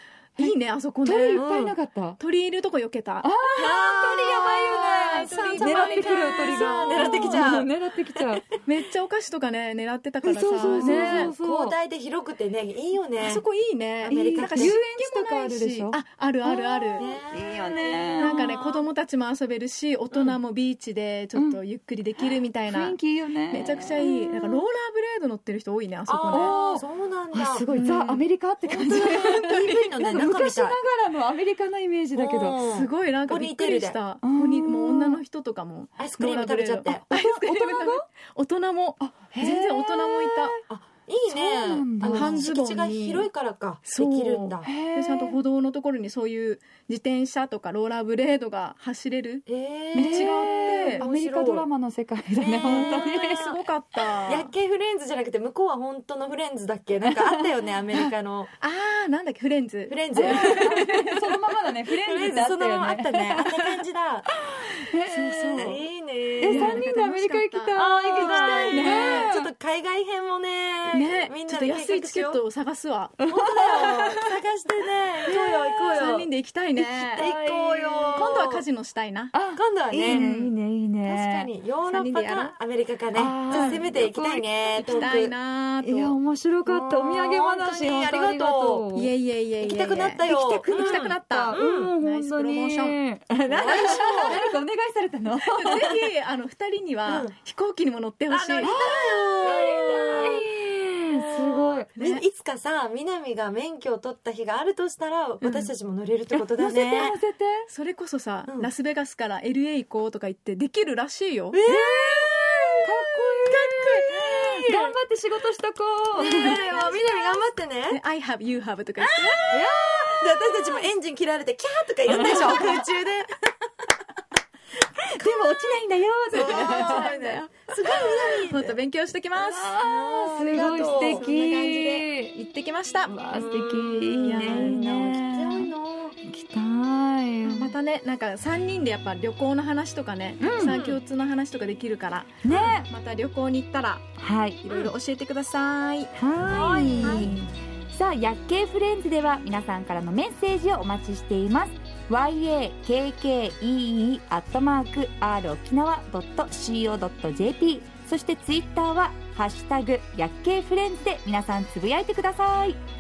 ういいねあそこね鳥いっぱいなかった鳥いるとこ避けたあ鳥やばいよね狙ってくる鳥が狙ってきちゃう狙ってきちゃうめっちゃお菓子とかね狙ってたかそうらさそうそうねそうそう交代で広くてねいいよねあそこいいねアメリカなんか遊園湿地と気もかなあいるでしょああるあるあるいいよねねなんかね子供たちも遊べるし大人もビーチでちょっとゆっくりできるみたいな、雰囲気いいよねめちゃくちゃいいなんかローラーブレード乗ってる人多いねあそこねあーそうなんだあ すごういんザ・アメリカって感じ PV のねなんか中み昔たないがらのアメリカのイメージだけどうんすごいなんかびっくりしたポニーテールでポニーもう女の人とかもアイスクリーム食べちゃってローラーブレードあアイスクリーム食べ大人も全然大人もいたいいねそうなんだあの半ズボンに敷地が広いからかそでうきるんだへーでちゃんと歩道のところにそういう自転車とかローラーブレードが走れるえ道ーがあってアメリカドラマの世界だねね本当にえすごかった夜景フレンズじゃなくて向こうは本当のフレンズだっけなんかあったよ ねアメリカのあーなんだっけフレンズフレンズフそのままだねフレレンズンだズっそたのままあよったねねあんな感じだそうそういいねえいや三人でアメリカ行きたいあー行きたいねねちちょっょっとと海外編もねねみんちなょっとで安計い画チしケよッうトを探すわ本当だよ探してね行こうよ行こうよ3人で行きたいね行こうよ今度はカジノしたいなあ今度はいいねいねいねいい確かねにヨーロッパ三人でやろうかアメリカかねあちーょっと攻めていきたいね行きたいなーいやと面白かったお土産話本当に本当あいえいえいえいえ行きたくなったよ行きたく行きたくなった、うんうんナ本イス当プロモーにション 何でしょう何かお願いされた のぜひあの二人にはうん飛行機にも乗ってほしい、あ乗りすごいみねいつかさ南が免許を取った日があるとしたら私たちも乗れるってことだ乗せてね乗、せてそれこそさ、うんラスベガスから LA 行こうとか言ってできるらしいよ、えかっこいい頑張って仕事しとこう、ー、ねえもうみなみ頑張っ てねね I have you have とか言ってで私たちもエンジン切られてキャーとか言った でしょ空中ででも落ちないんだよそうってなんだよすごいもっと勉強してきますあーすあごりいがと素う敵そんな感じで行ってきましたわあ素敵いいねいやいい南ね行き行きたいまたねなんか3人でやっぱ旅行の話とかね、うんさあ共通の話とかできるからねまた旅行に行ったらはいいろいろ教えてください、ははいい、はいさあ「薬系フレンズ」では皆さんからのメッセージをお待ちしています yakkee.rokinawa.co.jp そしてツイッターは「ハッシュタグ薬系フレンズ」で皆さんつぶやいてください